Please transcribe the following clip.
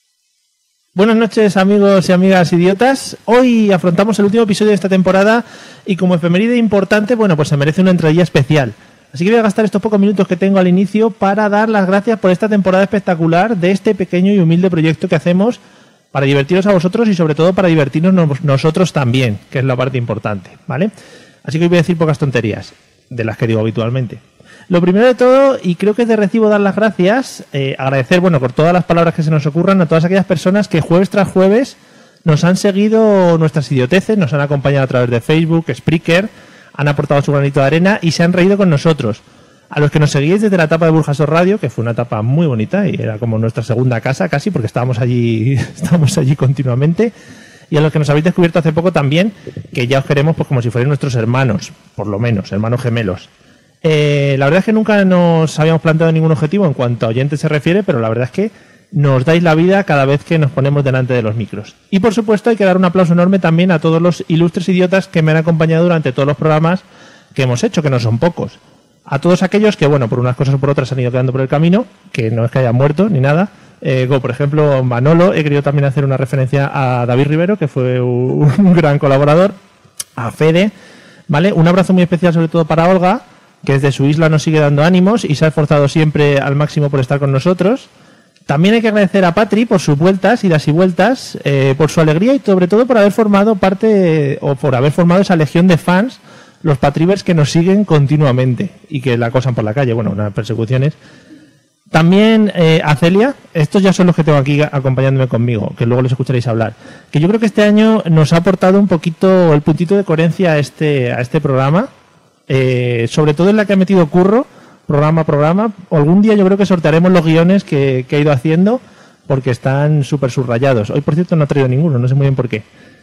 Buenas noches, amigos y amigas idiotas. Hoy afrontamos el último episodio de esta temporada y como efeméride importante, bueno, pues se merece una entradilla especial. Así que voy a gastar estos pocos minutos que tengo al inicio para dar las gracias por esta temporada espectacular de este pequeño y humilde proyecto que hacemos para divertiros a vosotros y sobre todo para divertirnos nos- nosotros también, que es la parte importante, ¿vale? Así que hoy voy a decir pocas tonterías, de las que digo habitualmente. Lo primero de todo, y creo que es de recibo dar las gracias, eh, agradecer, bueno, por todas las palabras que se nos ocurran a todas aquellas personas que jueves tras jueves nos han seguido nuestras idioteces, nos han acompañado a través de Facebook, Spreaker, han aportado su granito de arena y se han reído con nosotros. A los que nos seguíais desde la etapa de Burjasos Radio, que fue una etapa muy bonita y era como nuestra segunda casa casi, porque estábamos allí, estábamos allí continuamente. Y a los que nos habéis descubierto hace poco también, que ya os queremos pues como si fueran nuestros hermanos, por lo menos, hermanos gemelos. Eh, la verdad es que nunca nos habíamos planteado ningún objetivo en cuanto a oyentes se refiere, pero la verdad es que nos dais la vida cada vez que nos ponemos delante de los micros. Y por supuesto hay que dar un aplauso enorme también a todos los ilustres idiotas que me han acompañado durante todos los programas que hemos hecho, que no son pocos. A todos aquellos que, bueno, por unas cosas o por otras se han ido quedando por el camino, que no es que hayan muerto ni nada. Eh, como por ejemplo Manolo, he querido también hacer una referencia a David Rivero, que fue un un gran colaborador, a Fede, ¿vale? Un abrazo muy especial sobre todo para Olga, que desde su isla nos sigue dando ánimos y se ha esforzado siempre al máximo por estar con nosotros. También hay que agradecer a Patri por sus vueltas, idas y vueltas, eh, por su alegría y sobre todo por haber formado parte o por haber formado esa legión de fans, los Patrivers que nos siguen continuamente y que la acosan por la calle, bueno, unas persecuciones. También eh, a Celia, estos ya son los que tengo aquí acompañándome conmigo, que luego les escucharéis hablar. Que yo creo que este año nos ha aportado un poquito el puntito de coherencia a este, a este programa, eh, sobre todo en la que ha metido curro, programa a programa. Algún día yo creo que sortearemos los guiones que, que ha ido haciendo, porque están súper subrayados. Hoy, por cierto, no ha traído ninguno, no sé muy bien por qué.